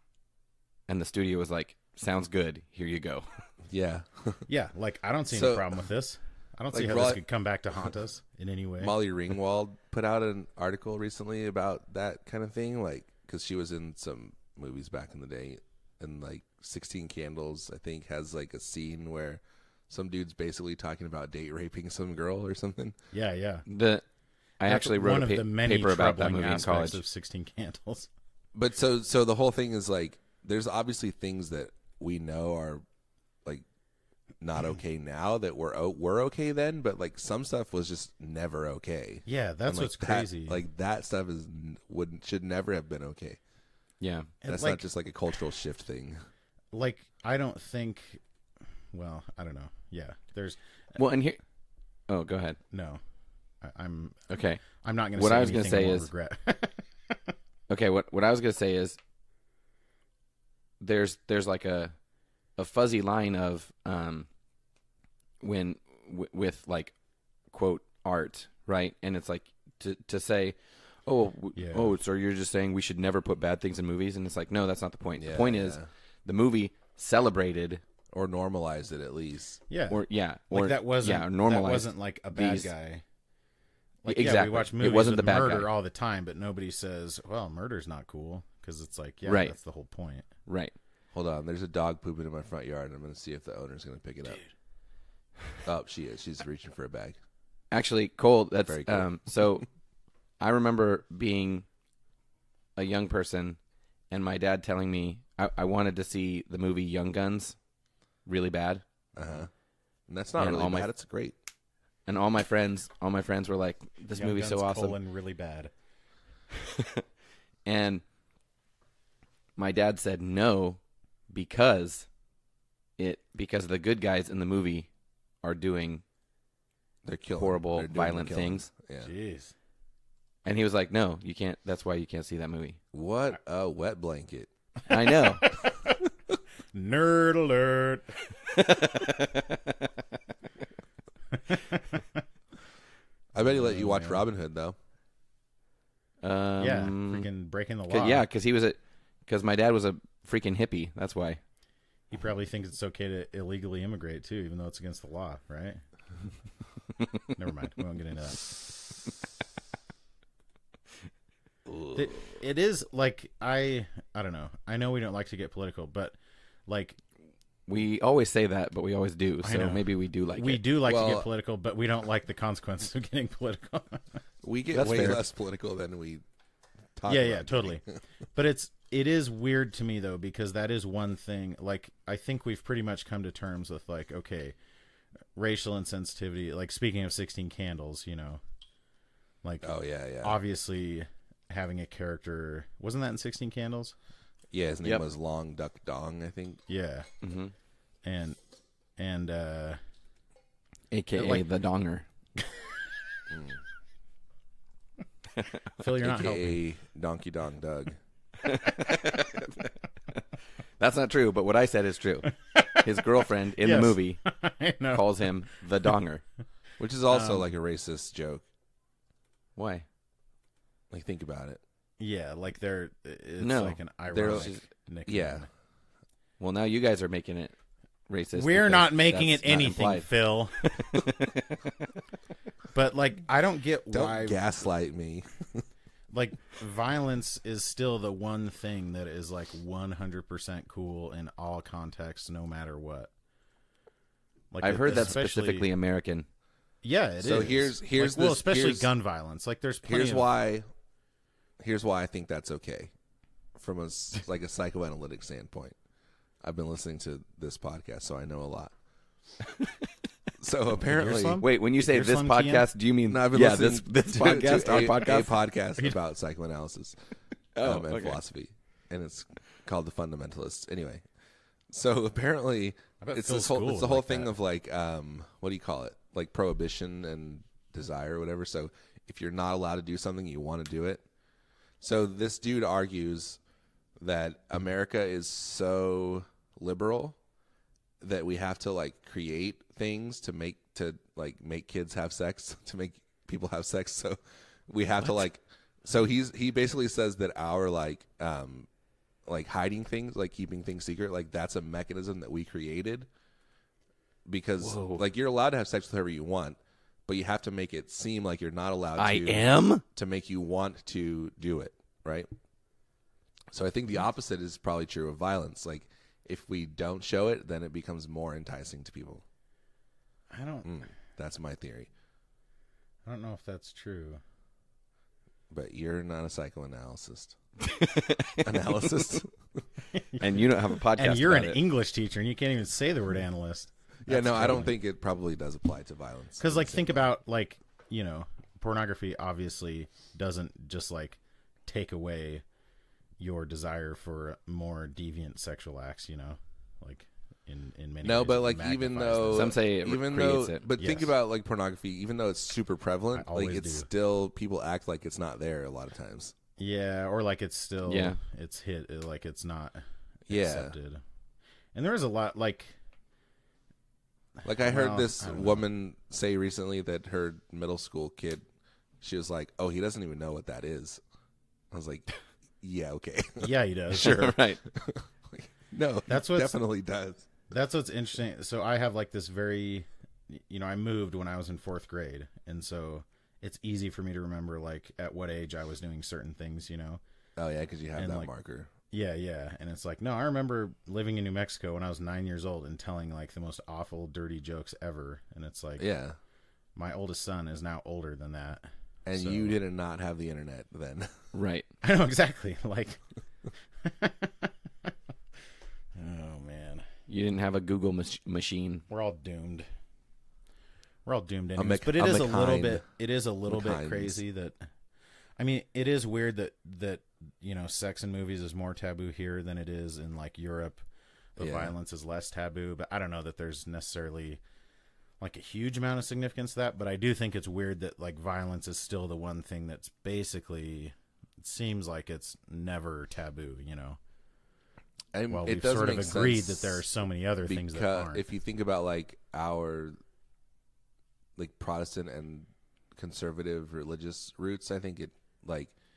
and the studio was like sounds good here you go Yeah. Yeah, like I don't see So- any problem with this. I don't see Like, how Rod- this could come back to haunt us in any way. Molly Ringwald put out an article recently about that kind of thing, like because she was in some movies back in the day, and like Sixteen Candles, I think, has like a scene where some dude's basically talking about date raping some girl or something. yeah, yeah. the I That's actually wrote one a of the many paper about that movie in college. of Sixteen Candles. But so so the whole thing is like there's obviously things that we know are like not mm. okay now that were o- were okay then, but like some stuff was just never okay. Yeah, that's And, like, what's that- crazy. Like that stuff is would should never have been okay. Yeah. And, That's like, not just like a cultural shift thing. like I don't think. Well, I don't know. Yeah, there's Well, and here. Oh, go ahead. no. I, I'm Okay. I'm not going to. What say I was gonna say is- regret. Okay. What what I was gonna say is there's there's like a a fuzzy line of um when w- with like quote art right and it's like to to say oh Yeah. oh so you're just saying we should never put bad things in movies and it's like no that's not the point Yeah, the point is the movie celebrated Or normalize it at least. yeah, or yeah like or that wasn't yeah that wasn't like a bad these- guy. Like yeah, Exactly. we watch It movies wasn't with the bad murder guy. all the time, but nobody says, "Well, murder's not cool," because it's like, yeah, Right. that's the whole point. right Hold on, there's a dog pooping in my front yard. and I'm going to see if the owner's going to pick it up. Oh, she is. She's reaching for a bag. Actually, Cole, that's Very cool. um so I remember being a young person and my dad telling me I, I wanted to see the movie Young Guns really bad. Uh huh. And that's not And really all my- bad. It's great. And all my friends all my friends were like, This Young movie's so Guns, awesome. colon, really bad. And my dad said no because it because the good guys in the movie are doing They're killing. horrible, They're doing the violent killing. things. Yeah. Jeez. And he was like, No, you can't that's why you can't see that movie. What a wet blanket. I know. Nerd alert. I bet he let you Oh, watch man. Robin Hood though. Um, yeah, freaking breaking the 'cause- law. yeah, because he was a because my dad was a freaking hippie. That's why. He probably thinks it's okay to illegally immigrate too, even though it's against the law, right? Never mind. We won't get into that. It, it is like I I don't know. I know we don't like to get political, but like We always say that, but we always do. So know. maybe we do like we it. do like to get political, but we don't like the consequences of getting political. We get That's way fair. less political than we talk yeah, about yeah, getting. totally. but it's it is weird to me though because that is one thing. Like I think we've pretty much come to terms with like okay, racial insensitivity. Like speaking of Sixteen Candles, you know, like Oh yeah, yeah. obviously having a character wasn't that in Sixteen Candles? Yeah, his name Yep. was Long Duck Dong, I think. Yeah, hmm and and uh aka like- the donger. Phil, you're not helping. AKA Donkey Dong Doug. That's not true, but what I said is true. His girlfriend in Yes. the movie I know. calls him the donger. Which is also Um, like a racist joke. Why? Like think about it. Yeah, like they're it's No, like an ironic nickname. Yeah. Well, now you guys are making it racist. We're not making it anything, implied. Phil. but like I don't get Don't why gaslight me. like violence is still the one thing that is like 100% cool in all contexts no matter what. Like I've heard that specifically American. Yeah, it is. So here's- here's like, well, especially gun violence. Like there's Here's of, why. Here's why I think that's okay, from a s- like a psychoanalytic standpoint. I've been listening to this podcast, so I know a lot. so apparently, Wait, when you say You're this Slim Kian? podcast, do you mean no, I've been yeah listening this this to, podcast, to our a, podcast? a podcast about psychoanalysis Oh, um, and okay. philosophy, and it's called the Fundamentalists. Anyway, so apparently, it's Phil's this whole it's the whole like thing that. of like um, what do you call it? Like prohibition and desire or whatever. So if you're not allowed to do something, you want to do it. So this dude argues that America is so liberal that we have to like create things to make to like make kids have sex to make people have sex so we have to like so he's he basically says that our like um like hiding things like keeping things secret like that's a mechanism that we created because Whoa. like you're allowed to have sex with whoever you want but you have to make it seem like you're not allowed I to am. to make you want to do it, right? So I think the opposite is probably true of violence. Like if we don't show it, then it becomes more enticing to people. I don't Mm, that's my theory. I don't know if that's true. but you're not a psychoanalyst. Analyst. and you don't have a podcast. and you're an about it. English teacher, and you can't even say the word analyst. Yeah, no, I don't think it probably does apply to violence. Because, like, think way. about like you know, pornography obviously doesn't just like take away your desire for more deviant sexual acts. You know, like in in many No, ways but like even though them. Some say it even creates though, it. but think about like pornography. Even though it's super prevalent, like it's do. still people act like it's not there a lot of times. yeah, or like it's still Yeah. it's hit uh, like it's not Yeah. accepted. And there is a lot like Like I heard Well, this I don't know. woman say recently that her middle school kid, she was like, "Oh, he doesn't even know what that is." I was like, "Yeah, okay, yeah, he does. sure." right. no, That's he what's- definitely does. That's what's interesting. So I have like this very, you know, I moved when I was in fourth grade, and so it's easy for me to remember like at what age I was doing certain things. You know, Oh yeah, because you have And, that like, marker. Yeah, yeah. And it's like, no, I remember living in New Mexico when I was nine years old and telling like the most awful, dirty jokes ever. And it's like, Yeah, my oldest son is now older than that. and So- you did not not have the internet then. Right. I know exactly. Like, oh man, You didn't have a Google mach- machine. we're all doomed. We're all doomed anyways. Mc- but it a is a little bit. It is a little bit McKinds. crazy that. I mean, it is weird that that you know, sex in movies is more taboo here than it is in like Europe. But Yeah. violence is less taboo. But I don't know that there's necessarily like a huge amount of significance to that. But I do think it's weird that like violence is still the one thing that's basically. It seems like it's never taboo. You know. And Well, it we've sort of agreed that there are so many other things that aren't. if you think about like our like Protestant and conservative religious roots, I think it like